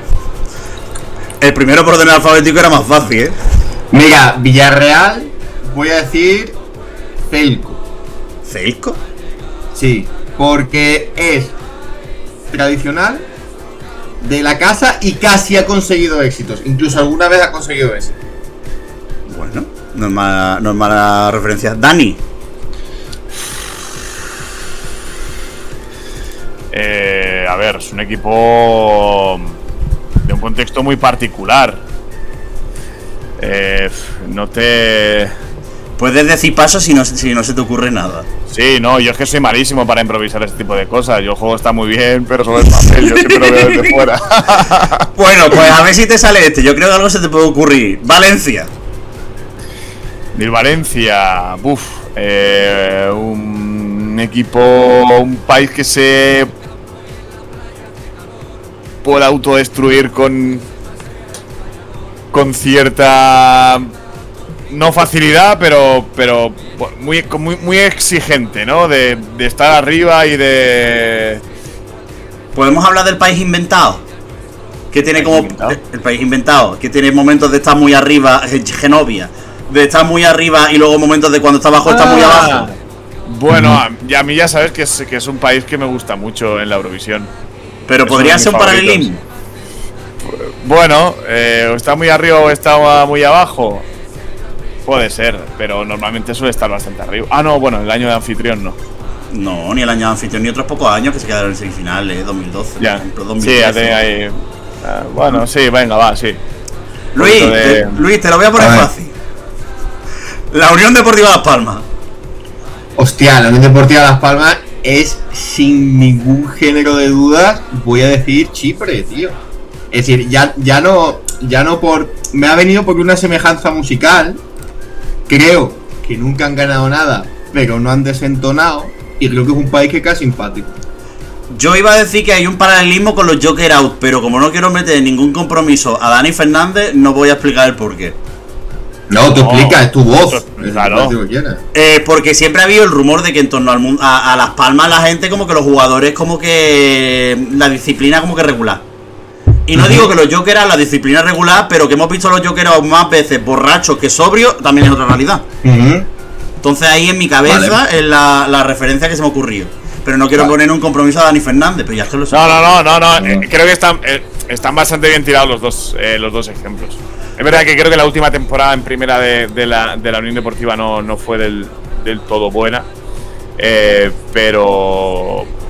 El primero por orden alfabético era más fácil, ¿eh? Mira, Villarreal, voy a decir Celco. ¿Ceisco? Sí, porque es tradicional de la casa y casi ha conseguido éxitos. Incluso alguna vez ha conseguido éxito. Bueno, no es mala, no es mala referencia. Dani. Eh, a ver, es un equipo de un contexto muy particular. Eh, no te. Puedes decir paso si no, si no se te ocurre nada. Sí, no, yo es que soy malísimo para improvisar este tipo de cosas. Yo el juego está muy bien, pero sobre el papel, yo siempre lo veo desde fuera. Bueno, pues a ver si te sale este. Yo creo que algo se te puede ocurrir. Valencia. Del Valencia, buf, eh, un equipo, un país que se puede autodestruir con con cierta no facilidad, pero pero muy muy, muy exigente, ¿no? De, de estar arriba y de ¿Podemos hablar del país inventado? Que tiene ¿País como. inventado? El país inventado. Que tiene momentos de estar muy arriba. eh, Genovia. De estar muy arriba y luego momentos de cuando está abajo está muy Ah. abajo. Bueno, a, mí ya sabes que es, que es un país que me gusta mucho en la Eurovisión. Pero es podría ser un paralelismo. Bueno, eh, o está muy arriba o está muy abajo. Puede ser, pero normalmente suele estar bastante arriba. Ah, no, bueno, el año de anfitrión no. No, ni el año de anfitrión, ni otros pocos años que se quedaron en semifinales, 2012, Ya. por ejemplo, Sí, 2013. ya tenía ahí. ah, bueno, sí, venga, va, sí. Luis, de- te, Luis, te lo voy a poner A fácil. La Unión Deportiva Las Palmas. Hostia, la Unión Deportiva Las Palmas es sin ningún género de dudas, voy a decir Chipre, tío. Es decir, ya, ya no, ya no por, me ha venido por una semejanza musical. Creo que nunca han ganado nada, pero no han desentonado y creo que es un país que es simpático. Yo iba a decir que hay un paralelismo con los Joker Out, pero como no quiero meter ningún compromiso a Dani Fernández, no voy a explicar el porqué. No, tú No, explicas, es tu voz. es claro. Eh, porque siempre ha habido el rumor de que en torno al mundo, a, a Las Palmas la gente como que los jugadores como que la disciplina como que regular. Y no digo que los Joker Out la disciplina regular, pero que hemos visto a los Joker más veces borrachos que sobrios, también es otra realidad. Entonces ahí en mi cabeza Vale. es la, la referencia que se me ocurrió. Pero no quiero Vale. poner un compromiso a Dani Fernández, pero ya es que lo sé. No, no, no, no, no. Eh, creo que están, eh, están bastante bien tirados los dos, eh, los dos ejemplos. Es verdad que creo que la última temporada en primera de, de la, de la Unión Deportiva no, no fue del, del todo buena. Eh, pero.